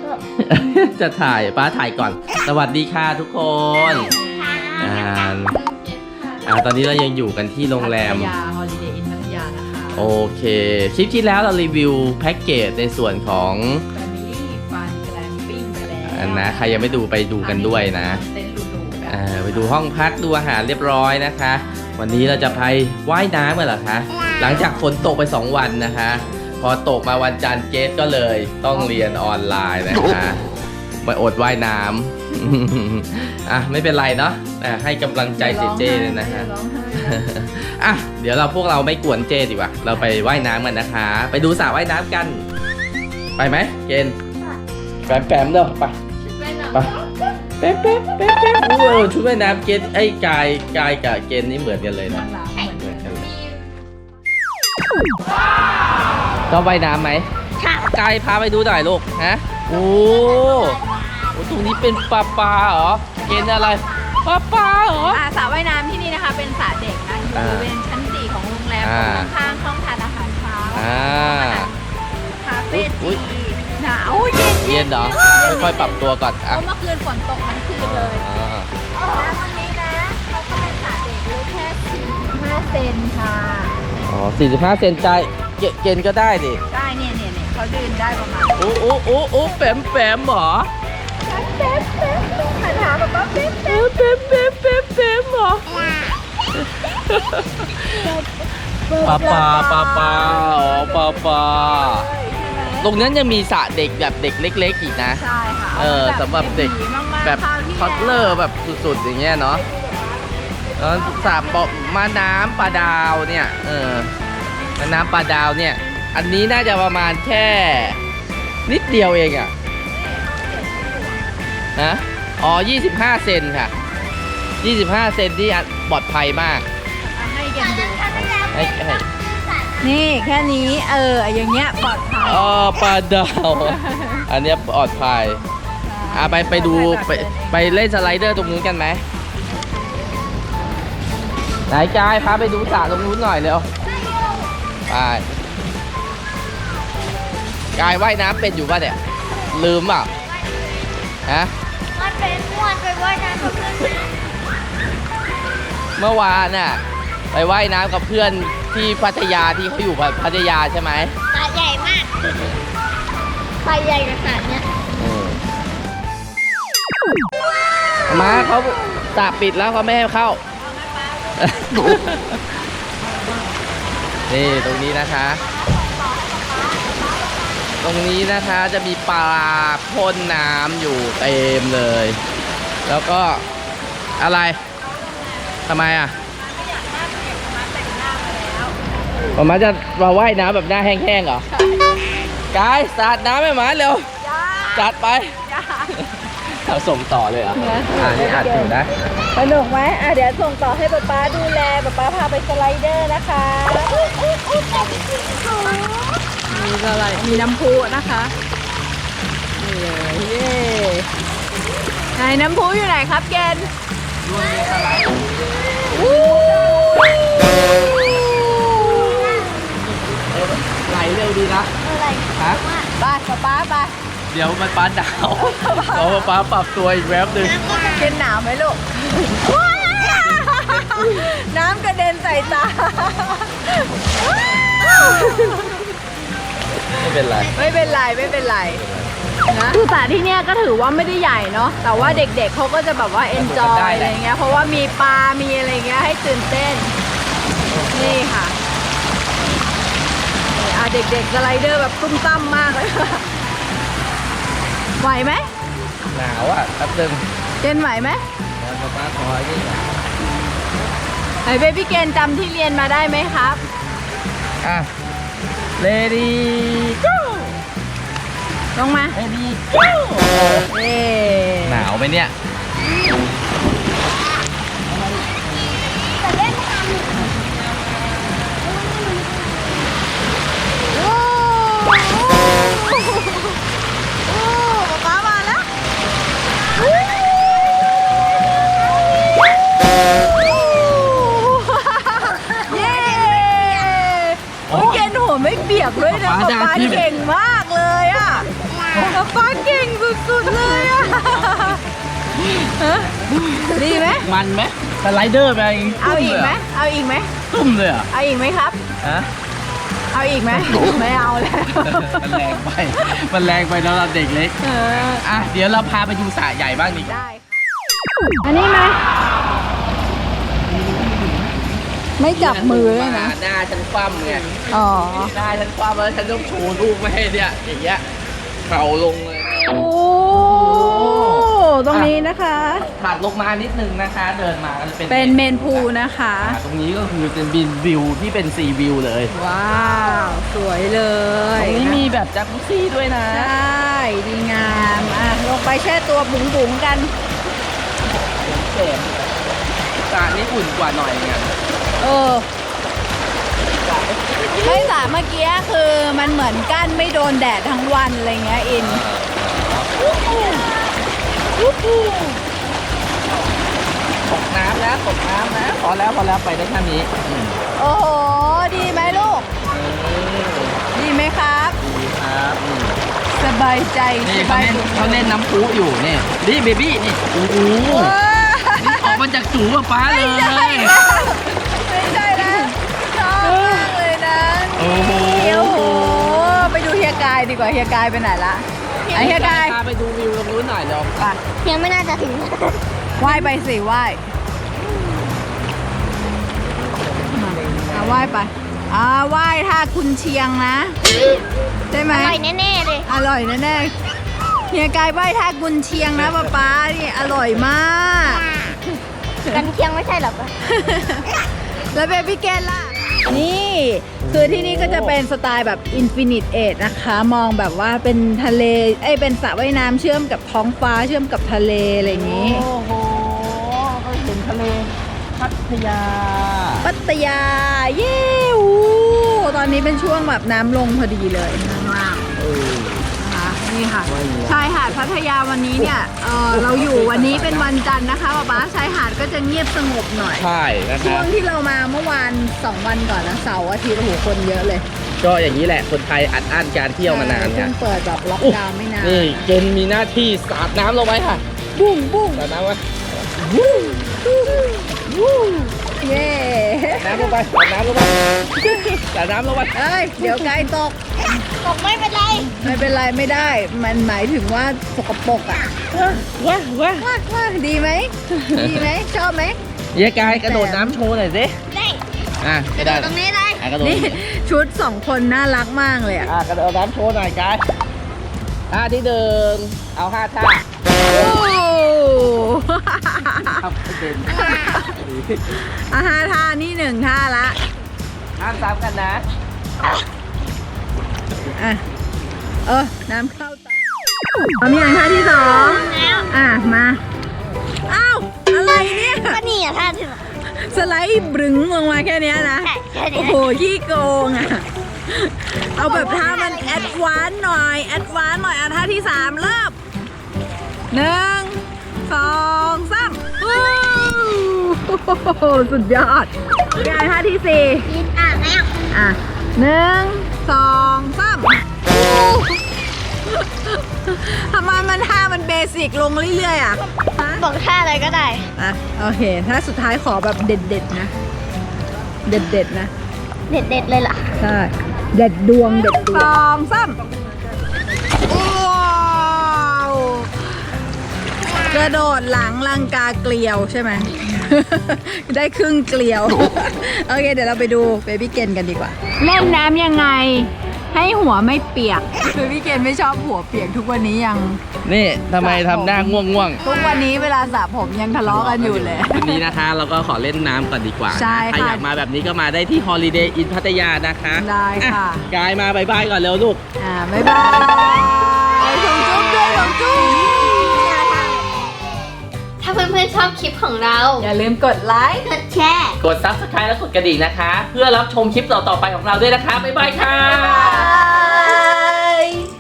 จะถ่ายป้าถ่ายก่อน สวัสดีค่ะทุกคนอ่าอ่าตอนนี้เรายังอยู่กันที่โรงแรม พัทยาฮอลิเดย์อินพัทยานะคะโอเค คลิปที่แล้วเรารีวิวแพ็กเกจในส่วนของแฟมิลี่ฟันแกลมปิ้งไปแล้วอันนะใครยังไม่ดูไปดูกันด้วยนะเต้นลูๆแบบอ่าไปดูห้องพักดูอาหารเรียบร้อยนะคะ วันนี้เราจะไปว่ายน้ำกันเหรอคะ หลังจากฝนตกไป 2 วันนะคะ พอตกมาวันจันทร์เกสก็เลยต้องเรียนออนไลน์นะคะมาอดว่ายน้ำอะไม่เป็นไรเนาะอะให้กำลังใจเจเจเลยนะฮะร้องไห้อะเดี๋ยวเราพวกเราไม่กวนเจดีกว่า เราไปว่ายน้ำกันนะคะ ไปดูสระว่ายน้ำกัน ไปไหมเกณฑ์แปมแปมเด้อไปไปแป๊บแป๊บแป๊บแป๊บโอ้โหชุดว่ายน้ำเกณฑ์ไอ้กายกายกับเกณฑ์นี่เหมือนกันเลยข้านะงหลังเหมือนเหมือนกักันนเลย ชอบว่ายน้ำไหมกายพาไปดูหน่อยลูกฮะโอ้โหตรงนี้เป็นปลาปลาเหรอเกณฑ์อะไรปลาปลาเหรออ่าสระว่ายน้ำที่นี่นะคะ เป็นสระเด็กนะอยู่อ่าบริเวณชั้น4ของโรงแรมอ่าข้างๆห้องทานอาหารเช้าอ่าคาเฟ่อุ๊ยจีหนาวอุ๊ยเย็นเย็นเหรอค่อยๆปรับตัวก่อนเพอะราะเมื่อคืนฝนตกทั้งคืนเลยอ่าแล้ววันนี้นะเขาก็เป็นสระเด็กรู้แค่45เซนค่ะอ๋อ45เซนใจ เกเกณฑ์ก็ได้ดิได้เนี่ยเนี่ยเนี่ยเขาเดินได้ประมาณโอ้โอ้โอ้โอ้แปมแปมเหรอเป๊ะเป๊ะเป๊ะหันหาแบบว่าเป๊ะเป๊มเป๊มเป๊มเป๊มเป๊มเหรอปลาปลาปลาปลาอ๋อปลาปลาตรงนั้นยังมีสระเด็กแบบเด็กเล็ก ๆ อีกนะ ใช่ค่ะเออสำหรับเด็กแบบท็อดเลอร์แบบสุด ๆ อย่างเงี้ยเนาะแล้วสระปอมาน้ำปลาดาวเนี่ย เออ มาน้ำปลาดาวเนี่ย อันนี้น่าจะประมาณแค่ นิดเดียวเองอะนะอ๋อ 25 เซนค่ะ 25 เซนที่ปลอดภัยมาก ให้เย็นดูให้ให้นี่แค่นี้เอออย่างเงี้ยปลอดภัยอ๋อปลาดาว อันเนี้ยปลอดภัยอะไปไปดูไปไปเล่นสไลเดอร์ตรงนู้นกันไหมไหนกายพาไปดูสระตรงนู้นหน่อยเร็ว ไปกายว่ายน้ำเป็นอยู่ป่ะเนี่ย ลืมเปล่ะฮะมันเป็นม่วนไปว่ายน้ำกับเพื่อนเมื่อวานน่ะไปว่ายน้ำกับเพื่อนที่พัทยาที่เขาอยู่พัทยาใช่ไหมสระใหญ่มากสระใหญ่กับสระเนี้ยมาเขาสระปิดแล้วเขาไม่ให้เข้า นี่ตรงนี้นะคะ ตรงนี้นะคะจะมีปลาพ่นน้ำอยู่เต็มเลย แล้วก็อะไรทำไมอะผมมาจะมาว่ายน้ำแบบหน้าแห้งๆเหรอ กายสาดน้ำให้หมาเร็ว จัดไปเราส่งต่อเลยเหรออ่านี่อัดอยู่นะ สนุกไหมอะเดี๋ยวส่งต่อให้ป๊าป๊าดูแลป๊าป๊าพาไปสไลเดอร์นะคะมีอะไรมีน้ำพุนะคะนี่เลยเย้ไหนน้ำพุอยู่ไหนครับเกณฑ์ ไหลเร็วดีนะ อะไร ฮะ ไปป๊าป๊าไป เดี๋ยวมันป้าหนาวเอาป้าปรับตัวอีกแวบหนึ่งเกณฑ์หนาวไหมลูก น้ำกระเด็นใส่ตา ไม่เป็นไร ไม่เป็นไร ไม่เป็นไรนะคือสระที่เนี่ยก็ถือว่าไม่ได้ใหญ่เนาะแต่ว่าเด็กๆเขาก็จะแบบว่าเอนจอยอะไรเงี้ยเพราะว่ามีปลา มีอะไรเงี้ยให้ตื่นเต้น นี่ค่ะนี่อะเด็กๆสไลเดอร์แบบตุ้มตั้มมากเลย ไหวไหมหนาวอะแป๊บหนึงเจนไหวไหมแล้วป้าขอไอ้นี่ก่อนไหนเบบี้เกนจำที่เรียนมาได้ไหมครับ อะ ready go ลงมา ready go เย้หนาวไหมเนี่ย ไม่เปียกเลยเฮ้ยแต่ป๊าป๊าจะป๊าทิ่มเก่งมากเลยอะป๊าป๊าเก่งสุดๆเลยอะฮะดีไหมมันไหมสไลเดอร์ไปเอาอีกไหมเอาอีกไหมตุ้มเลยเหรอะเอาอีกไหมครับฮะเอาอีกไหมไม่เอาแล้วมันแรงไปมันแรงไปสำหรับเด็กเล็กเอออะเดี๋ยวเราพาไปดูสระใหญ่บ้างดีกว่าได้ค่ะอันนี้ไหม ไม่จับมือเลยนะ หน้าฉันคว่ำไงอ๋อ หน้าฉันคว่ำแล้วฉันต้องชูลูกไม่ให้เนี่ยอย่างเงี้ยเข่าลงเลยโอ้ตรงนี้นะคะ ถัดลงมานิดนึงนะคะ เดินมาก็จะเป็นเป็นเมนพูลนะคะ อ่าตรงนี้ก็คือเป็นบินวิวที่เป็นซีวิวเลยว้าว สวยเลยตรงนี้มีแบบจักรุซี่ด้วยนะ ใช่ดีงาม อะ ลงไปแช่ตัวบุ๋งบุ๋งๆกันเจ๋งสระนี้อุ่นกว่าหน่อยเนี่ย เออไม่สาเมื่อกี้คือมันเหมือนกั้นไม่โดนแดดทั้งวันอะไรเงี้ยอินตกน้ำนะตกน้ำนะพอแล้วพอแล้วไปได้แค่นี้อืมโอ้โห ดีไหมลูก ดีไหมครับ ดีครับอืมสบายใจนี่สเขาบายเล่นหูเขาเล่นน้ำพุอยู่นี่นี่เบบี้นี่โอ้โหว้านี่ออกมาจากจูป้าเลไม่ยใช่ ดีกว่าเฮียกายไปไหนละไอเฮียกายพาไปดูวิวตรงนู้นหน่อยเดี๋ยวไปยังไม่น่าจะถึงไหว้ไปสิไหว้มาอะไหว้ไปอ่าไหว้ท่าคุณเชียงนะใช่ไหมอร่อยแน่ๆเลยอร่อยแน่ๆเฮียกายไหว้ท่ากุนเชียงนะป๊าป๊านี่อร่อยมาก กันเคียงไม่ใช่หรอกแล้วเบบี้เกนล่ะ นี่คือที่นี่ก็จะเป็นสไตล์แบบ Infinite Edge นะคะ มองแบบว่าเป็นทะเลเอ้ยเป็นสระว่ายน้ำเชื่อมกับท้องฟ้าเชื่อมกับทะเลอะไรอย่างนี้ โอ้โหก็เห็นทะเลพัทยาปัตยา เย้วูตอนนี้เป็นช่วงแบบน้ำลงพอดีเลยข้างล่างเออ นะคะนี่ค่ะว่ายน้ำชายหาดพัทยาวันนี้เนี่ยเออเราอยู่วันนี้เป็นวันจันทร์นะคะป๊าป๊าชายหาดก็จะเงียบสงบหน่อย ใช่นะคช่วรับงที่เรามาเมื่อวาน2วันก่อนนะเสาร์อาทิตย์โอ้โหคนเยอะเลยก็อย่างนี้แหละคนไทยอัดอั้นการเที่ยวมานานเพิ่ค่ะงเปิดแบบล็อกดาวน์ไม่นานนี่เจนมีหน้าที่สาดน้ำลงไปค่ะบุ้งบุ้งสาดน้ำไว้เย้น้ำลงไปสาดน้ำลงไปสาดน้ำลงไป เอ้ยเดี๋ยวไกลตก ตกไม่เป็นไรไม่เป็นไรไม่ได้ มันหมายถึงว่าสกปรกอะว้าว้าว่าว่าดีไหมดีไหมชอบไหมเย้กายกระโดดน้ำโชว์หน่อยสิได้อะกไม่ระโดได้ดตรงนี้เลยอะกระโดดนี่ชุดสองคนน่ารักมากเลยอะอะกระโดดน้ำโชว์หน่อยกายท่าที่เดินเอาห้าท่าโอ้ทำให้เป็นอาหาท่านี่หนึ่งท่าละห้ามซ้ำกันนะ อะ เออ น้ำเข้าตาพร้อมยังท่าที่สองแล้วอะ มาอ้าวอะไรเนี่ยก็นี่อะท่าถึงสไลด์บรึงลงมาแค่เนี้ยนะ ใช่แค่นี้โอ้โหขี้โกงอะ เอาแบบท่ามันแอดวานซ์หน่อย แอดวานซ์หน่อยอะท่าที่สามเริ่มหนึ่งสองสามวู้โหสุดยอดยายท่าที่สี่ยินอ่านแล้วอะหนึ่งสองสามวู้ ทำไมมันท่ามันเบสิกลงเรื่อยๆอะฮะบอกท่าอะไรก็ได้ อะโอเค ถ้าสุดท้ายขอแบบเด็ดๆนะ เด็ดๆนะ เด็ดๆเลยล่ะใช่เด็ดดวงเด็ดดวงสองสามว้าวกระโดดหลังลังกาเกลียวใช่ไหม ได้ครึ่งเกลียว โอเค เดี๋ยวเราไปดูเบบี้เกนกันดีกว่า เล่นน้ำยังไง ให้หัวไม่เปียกเบบี้เกนไม่ชอบหัวเปียกทุกวันนี้ยัง นี่ทำไมทำหน้าง่วงง่วงๆทุกวันนี้เวลาสระผมยังทะเลาะกันอยู่เลย วันนี้นะคะเราก็ขอเล่นน้ำก่อนดีกว่านะใช่ใครค่ะอยากมาแบบนี้ก็มาได้ที่ Holiday Inn พัทยานะคะได้ค่ะ อ่กายมาบายบายก่อนเร็วลูก อ่าบ๊ายบายส่งจุ๊บด้วยส่งจุ๊บถ้า เพื่อนๆชอบคลิปของเรา อย่าลืมกดไลค์ กดแชร์ กด Subscribe และกดกระดิ่งนะคะ เพื่อรับชมคลิปต่อๆไปของเราด้วยนะคะ บ๊ายบายค่ะบาย